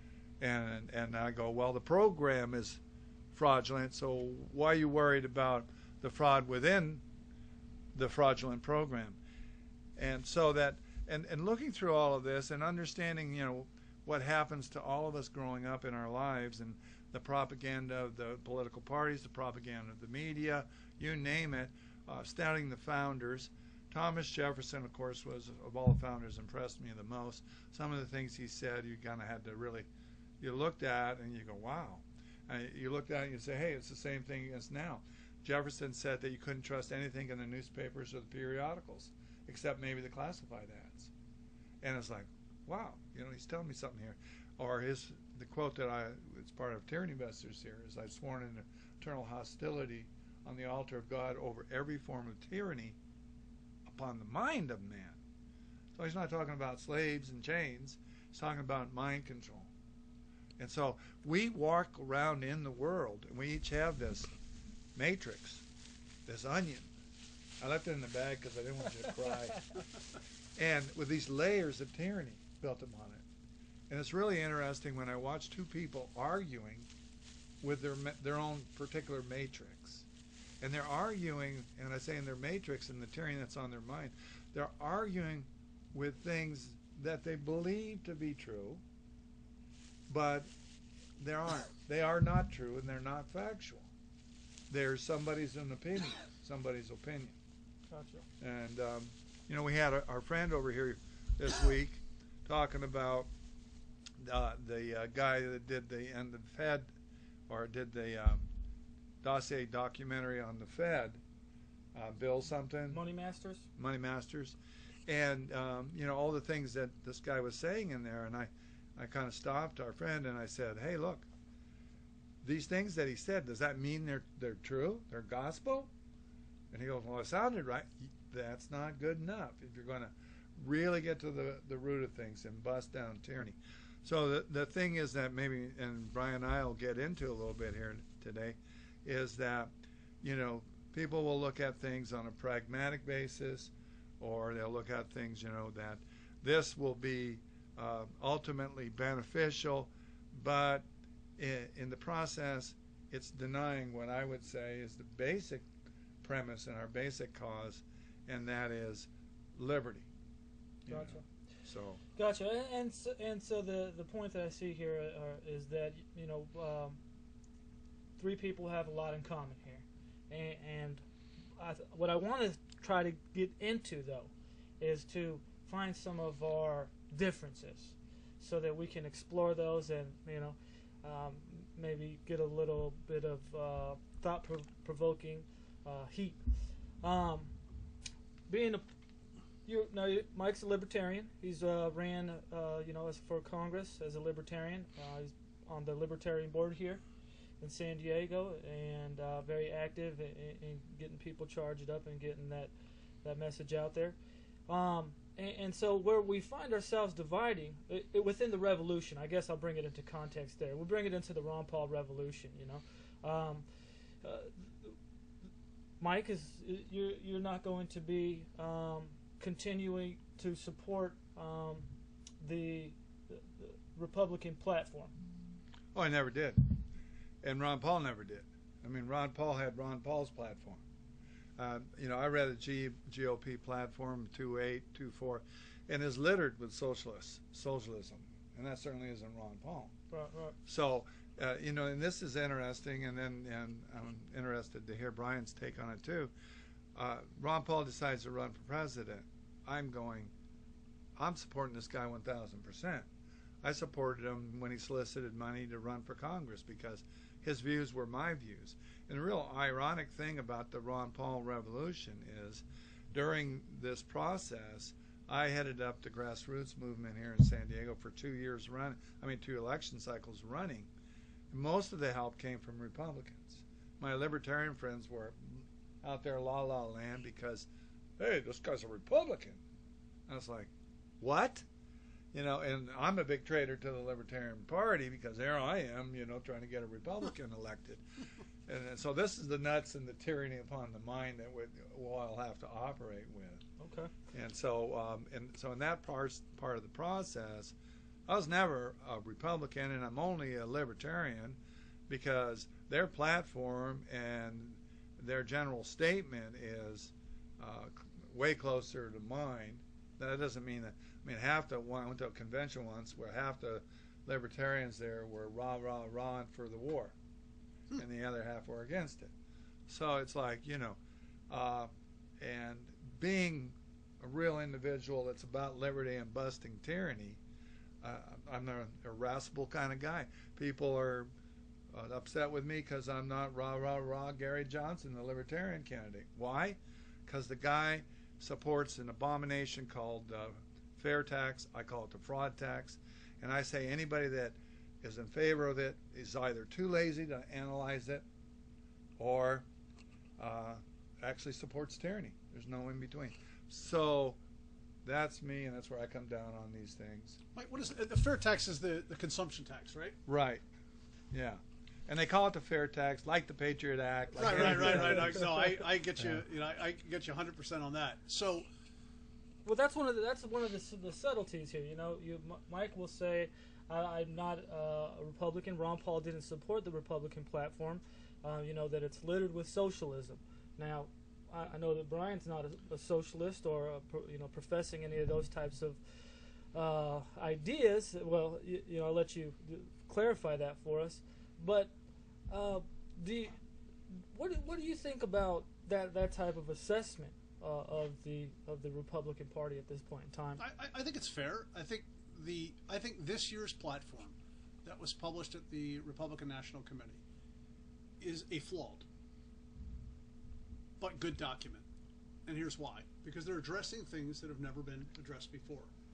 and and I go, well, the program is fraudulent, so why are you worried about the fraud within the fraudulent program? And so that and and looking through all of this and understanding, you know, what happens to all of us growing up in our lives and the propaganda of the political parties, the propaganda of the media, you name it, uh, studying the founders. Thomas Jefferson, of course, was of all the founders impressed me the most. Some of the things he said, you kind of had to really you looked at and you go, wow. And you looked at it and you say, hey, it's the same thing as now. Jefferson said that you couldn't trust anything in the newspapers or the periodicals, except maybe the classified ads. And it's like, wow, you know, he's telling me something here. Or his the quote that I it's part of Tyranny Busters here is I've sworn in eternal hostility on the altar of God over every form of tyranny upon the mind of man. So he's not talking about slaves and chains. He's talking about mind control. And so we walk around in the world, and we each have this matrix, this onion. I left it in the bag because I didn't want you to cry. and with these layers of tyranny built upon it. And it's really interesting when I watch two people arguing with their their own particular matrix. And they're arguing, and I say in their matrix and the tyranny that's on their mind, they're arguing with things that they believe to be true, but they aren't. They are not true and they're not factual. They're somebody's an opinion, somebody's opinion. Gotcha. And um, you know, we had a, our friend over here this week talking about uh, the uh, guy that did the and the Fed or did the um, dossier documentary on the Fed, uh, Bill something, Money Masters. Money Masters, and um, you know all the things that this guy was saying in there, and I, I kind of stopped our friend and I said, hey, look, these things that he said, does that mean they're they're true? They're gospel? And he goes, well, it sounded right. That's not good enough if you're going to really get to the the root of things and bust down tyranny. So the the thing is that maybe, and Brian and I will get into a little bit here today, is that you know people will look at things on a pragmatic basis, or they'll look at things you know that this will be uh, ultimately beneficial, but in, in the process, it's denying what I would say is the basic premise and our basic cause, and that is liberty. You Gotcha. know. So Gotcha. And and so, and so the the point that I see here are, is that you know um, three people have a lot in common here, and, and I th- what I want to try to get into though is to find some of our differences, so that we can explore those and you know um, maybe get a little bit of uh, thought provoking uh, heat. Um, being a you no, you- Mike's a libertarian. He's uh, ran, uh, you know, as for Congress as a libertarian. Uh, he's on the libertarian board here in San Diego, and uh, very active in, in getting people charged up and getting that that message out there. Um, and, and so where we find ourselves dividing it, it, within the revolution, I guess I'll bring it into context there. We'll bring it into the Ron Paul revolution. You know, um, uh, Mike is you're you're not going to be um, continuing to support um, the, the, the Republican platform. Oh, I never did. And Ron Paul never did. I mean, Ron Paul had Ron Paul's platform. Uh, you know, I read a G, GOP platform, 2.8, 2.4, and is littered with socialists, socialism. And that certainly isn't Ron Paul. Right, right. So, uh, you know, and this is interesting, and then and I'm interested to hear Brian's take on it too. Uh, Ron Paul decides to run for president. I'm going, I'm supporting this guy 1,000%. I supported him when he solicited money to run for Congress because his views were my views. And the real ironic thing about the Ron Paul revolution is during this process, I headed up the grassroots movement here in San Diego for two years running. I mean, two election cycles running. Most of the help came from Republicans. My libertarian friends were out there la la land because, hey, this guy's a Republican. I was like, what? You know, and I'm a big traitor to the Libertarian Party because there I am, you know, trying to get a Republican elected. And so this is the nuts and the tyranny upon the mind that we, we'll all have to operate with. Okay. And so, um, and so in that part part of the process, I was never a Republican, and I'm only a libertarian because their platform and their general statement is uh, way closer to mine. That doesn't mean that. I mean, half the I went to a convention once where half the libertarians there were rah rah rah for the war, and the other half were against it. So it's like you know, uh, and being a real individual that's about liberty and busting tyranny. Uh, I'm an irascible kind of guy. People are uh, upset with me because I'm not rah rah rah Gary Johnson, the Libertarian candidate. Why? Because the guy supports an abomination called uh, fair tax. I call it the fraud tax, and I say anybody that is in favor of it is either too lazy to analyze it, or uh, actually supports tyranny. There's no in between. So that's me, and that's where I come down on these things. Mike, what is the fair tax? Is the, the consumption tax, right? Right. Yeah. And they call it the fair tax, like the Patriot Act. Like Right, right, right, right. right. No, I, I get you. Yeah. You know, I, I get you 100 percent on that. So, Well, that's one of the, that's one of the, the subtleties here. You know, you Mike will say, I, "I'm not uh, a Republican." Ron Paul didn't support the Republican platform. Uh, you know that it's littered with socialism. Now, I, I know that Brian's not a, a socialist or a, you know professing any of those types of uh, ideas. Well, you, you know, I'll let you clarify that for us. But uh, what do- what do you think about that that type of assessment uh, of the of the Republican Party at this point in time? I, I- think it's fair. I think the I think this year's platform that was published at the Republican National Committee is a flawed but good document. And here's why. Because they're addressing things that have never been addressed before.